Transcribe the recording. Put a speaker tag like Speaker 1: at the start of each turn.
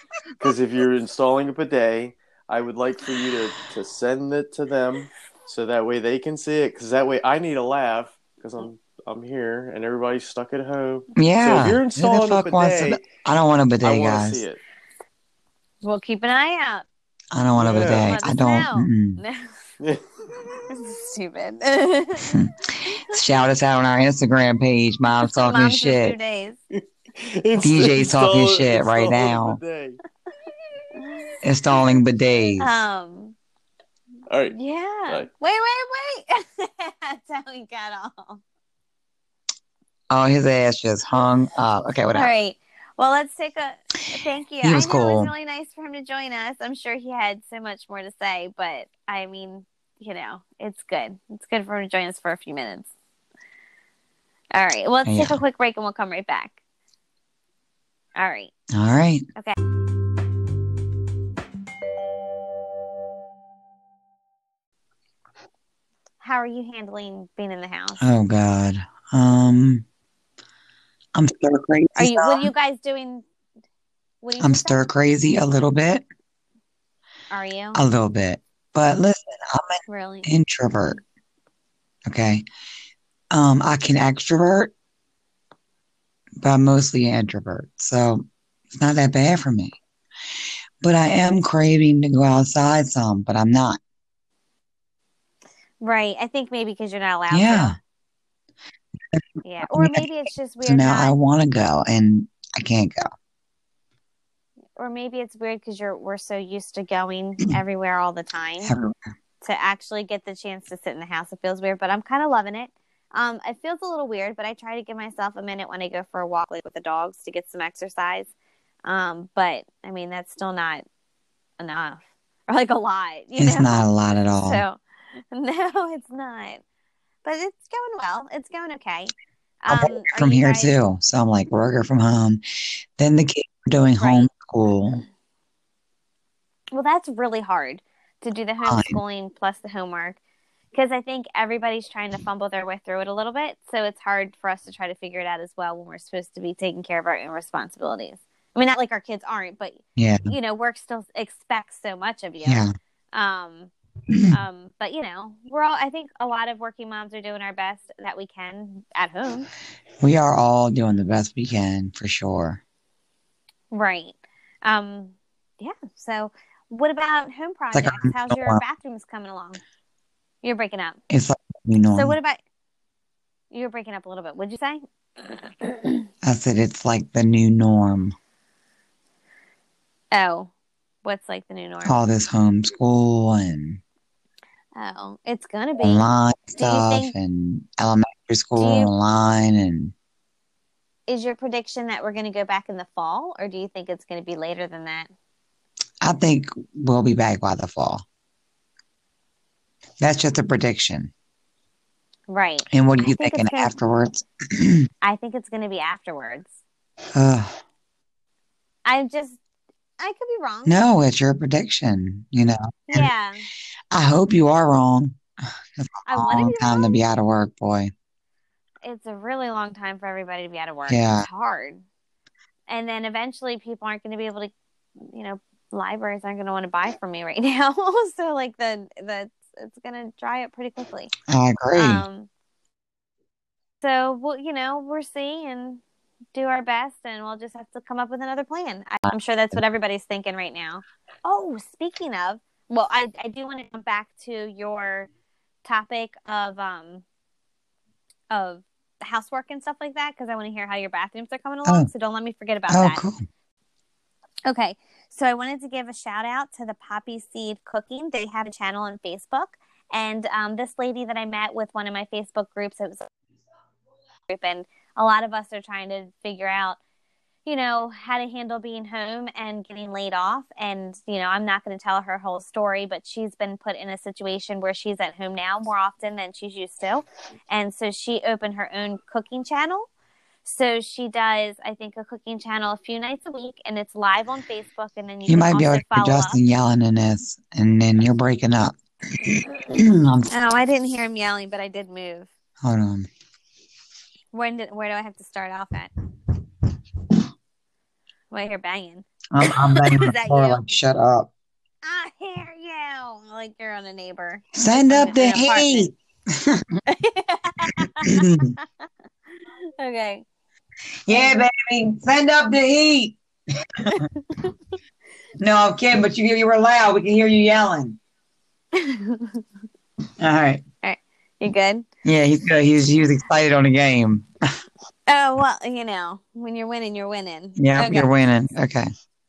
Speaker 1: Because if you're installing a bidet, I would like for you to, to send it to them so that way they can see it. Because that way I need a laugh because I'm I'm here and everybody's stuck at home.
Speaker 2: Yeah.
Speaker 1: So if you're
Speaker 2: Who
Speaker 1: installing
Speaker 2: the
Speaker 1: a
Speaker 2: fuck wants a
Speaker 1: bidet,
Speaker 2: bi- I don't want a
Speaker 1: I
Speaker 2: bidet,
Speaker 1: want to
Speaker 2: guys.
Speaker 1: see it.
Speaker 3: we'll keep an eye out.
Speaker 2: I don't want a
Speaker 1: Yeah.
Speaker 2: bidet.
Speaker 3: Let
Speaker 2: I
Speaker 3: us
Speaker 2: don't.
Speaker 3: know.
Speaker 2: mm-mm.
Speaker 3: This is stupid.
Speaker 2: Shout us out on our Instagram page, Mom's Talking
Speaker 3: Mom's just
Speaker 2: Shit.
Speaker 3: two days.
Speaker 2: DJ's talking
Speaker 1: Install-
Speaker 2: shit right
Speaker 1: install
Speaker 2: now.
Speaker 1: a bidet.
Speaker 2: Installing bidets.
Speaker 3: Um.
Speaker 1: All right.
Speaker 3: Yeah.
Speaker 1: Right.
Speaker 3: Wait, wait, wait. That's how we got off.
Speaker 2: oh, his ass just hung up. Okay,
Speaker 3: All
Speaker 2: whatever.
Speaker 3: right. Well, let's take a thank you.
Speaker 2: uh, He was
Speaker 3: I know it
Speaker 2: cool.
Speaker 3: was really nice for him to join us. I'm sure he had so much more to say, but I mean, you know, it's good. It's good for him to join us for a few minutes. All right. Well, let's take
Speaker 2: Yeah.
Speaker 3: a quick break and we'll come right back. All right.
Speaker 2: All right.
Speaker 3: Okay. How are you handling being in the house?
Speaker 2: Oh God. Um, I'm stir crazy.
Speaker 3: Are you?
Speaker 2: some.
Speaker 3: What are you guys doing? What are you
Speaker 2: I'm
Speaker 3: doing?
Speaker 2: stir crazy a little bit,
Speaker 3: Are you
Speaker 2: a little bit. But listen, I'm
Speaker 3: really?
Speaker 2: an introvert. Okay. Um, I can extrovert, but I'm mostly an introvert, so it's not that bad for me. But I am craving to go outside some, but I'm not.
Speaker 3: Right. I think maybe because you're not allowed.
Speaker 2: Yeah.
Speaker 3: To. Yeah. Or
Speaker 2: Yeah.
Speaker 3: maybe it's just
Speaker 2: So
Speaker 3: weird.
Speaker 2: now I
Speaker 3: Not,
Speaker 2: want to go, and I can't go.
Speaker 3: or maybe it's weird because you're we're so used to going everywhere all the time.
Speaker 2: Everywhere.
Speaker 3: to actually get the chance to sit in the house. It feels weird, but I'm kind of loving it. Um, it feels a little weird, but I try to give myself a minute when I go for a walk, like with the dogs, to get some exercise. Um, but I mean, that's still not enough, or like a lot. You
Speaker 2: It's
Speaker 3: know?
Speaker 2: not a lot at all.
Speaker 3: So, no, it's not. But it's going well. It's going okay. Um,
Speaker 2: I work
Speaker 3: are
Speaker 2: from
Speaker 3: you
Speaker 2: here
Speaker 3: guys-
Speaker 2: too. So I'm like worker from home. Then the kids are doing
Speaker 3: Right.
Speaker 2: homeschool.
Speaker 3: Well, that's really hard to do the
Speaker 2: Fine.
Speaker 3: homeschooling plus the homework because I think everybody's trying
Speaker 2: Mm.
Speaker 3: to fumble their way through it a little bit. So it's hard for us to try to figure it out as well when we're supposed to be taking care of our own responsibilities. I mean, not like our kids aren't, but
Speaker 2: Yeah.
Speaker 3: you know, work still expects so much of you.
Speaker 2: Mm. Yeah.
Speaker 3: Um, um, but you know, we're all. I think a lot of working moms are doing our best that we can at home.
Speaker 2: We are all doing the best we can for sure.
Speaker 3: Right. Um, yeah. So, what about home
Speaker 2: like
Speaker 3: projects?
Speaker 2: a
Speaker 3: How's your
Speaker 2: norm.
Speaker 3: bathrooms coming along? You're breaking up.
Speaker 2: It's like, you know,
Speaker 3: So, what about you were breaking up a little bit? Would you say?
Speaker 2: I said it's like the new norm.
Speaker 3: Oh, what's like the new norm? Oh,
Speaker 2: All this homeschool and
Speaker 3: Oh, it's gonna be.
Speaker 2: online
Speaker 3: do you
Speaker 2: stuff
Speaker 3: think-
Speaker 2: and elementary school
Speaker 3: do you-
Speaker 2: online and
Speaker 3: is your prediction that we're going to go back in the fall, or do you think it's going to be later than that?
Speaker 2: I think we'll be back by the fall. That's just a prediction.
Speaker 3: Right.
Speaker 2: And what are
Speaker 3: I
Speaker 2: you
Speaker 3: think it's
Speaker 2: thinking
Speaker 3: gonna-
Speaker 2: afterwards?
Speaker 3: I think it's going to be afterwards.
Speaker 2: Ugh.
Speaker 3: I'm just, I could be wrong.
Speaker 2: no, it's your prediction. You know,
Speaker 3: Yeah,
Speaker 2: I hope you are wrong.
Speaker 3: I want to
Speaker 2: Long
Speaker 3: be
Speaker 2: time
Speaker 3: wrong.
Speaker 2: to be out of work, boy.
Speaker 3: It's a really long time for everybody to be out of work.
Speaker 2: Yeah.
Speaker 3: It's hard. And then eventually, people aren't going to be able to, you know, libraries aren't going to want to buy from me right now. so like the the it's going to dry up pretty quickly.
Speaker 2: I agree.
Speaker 3: Um, so well, you know, we're seeing and do our best, and we'll just have to come up with another plan. I, I'm sure that's what everybody's thinking right now. Oh, speaking of, well, I I do want to come back to your topic of um of housework and stuff like that because I want to hear how your bathrooms are coming along. So don't let me forget about
Speaker 2: oh,
Speaker 3: that.
Speaker 2: cool.
Speaker 3: Okay. So I wanted to give a shout out to the Poppy Seed Cooking. They have a channel on Facebook. And um, this lady that I met with one of my Facebook groups, it was a group, and a lot of us are trying to figure out, you know, how to handle being home and getting laid off. And, you know, I'm not going to tell her whole story, but she's been put in a situation where she's at home now more often than she's used to. And so she opened her own cooking channel. So she does, I think, a cooking channel a few nights a week, and it's live on Facebook. And then you,
Speaker 2: You
Speaker 3: can
Speaker 2: might be
Speaker 3: also
Speaker 2: able to hear
Speaker 3: follow up.
Speaker 2: Justin yelling in this, and then you're breaking up. I'm,
Speaker 3: Oh, I didn't hear him yelling, but I did move.
Speaker 2: hold on.
Speaker 3: When did, where do I have to start off at? Well, you're banging.
Speaker 2: I'm, I'm banging
Speaker 3: Is
Speaker 2: the
Speaker 3: that
Speaker 2: floor
Speaker 3: you?
Speaker 2: like, shut up.
Speaker 3: I hear you. Like you're on a neighbor.
Speaker 2: Send
Speaker 3: I'm
Speaker 2: up the
Speaker 3: in an apartment.
Speaker 2: heat. yeah,
Speaker 3: okay.
Speaker 2: baby. Send up the heat. no, I'm kidding, but you, you were loud. We can hear you yelling.
Speaker 3: you
Speaker 2: All right.
Speaker 3: good?
Speaker 2: Yeah, he's good. He's, he was excited on the game.
Speaker 3: Oh, well, you know, when you're winning, you're winning.
Speaker 2: Yeah,
Speaker 3: Okay.
Speaker 2: you're winning. Okay.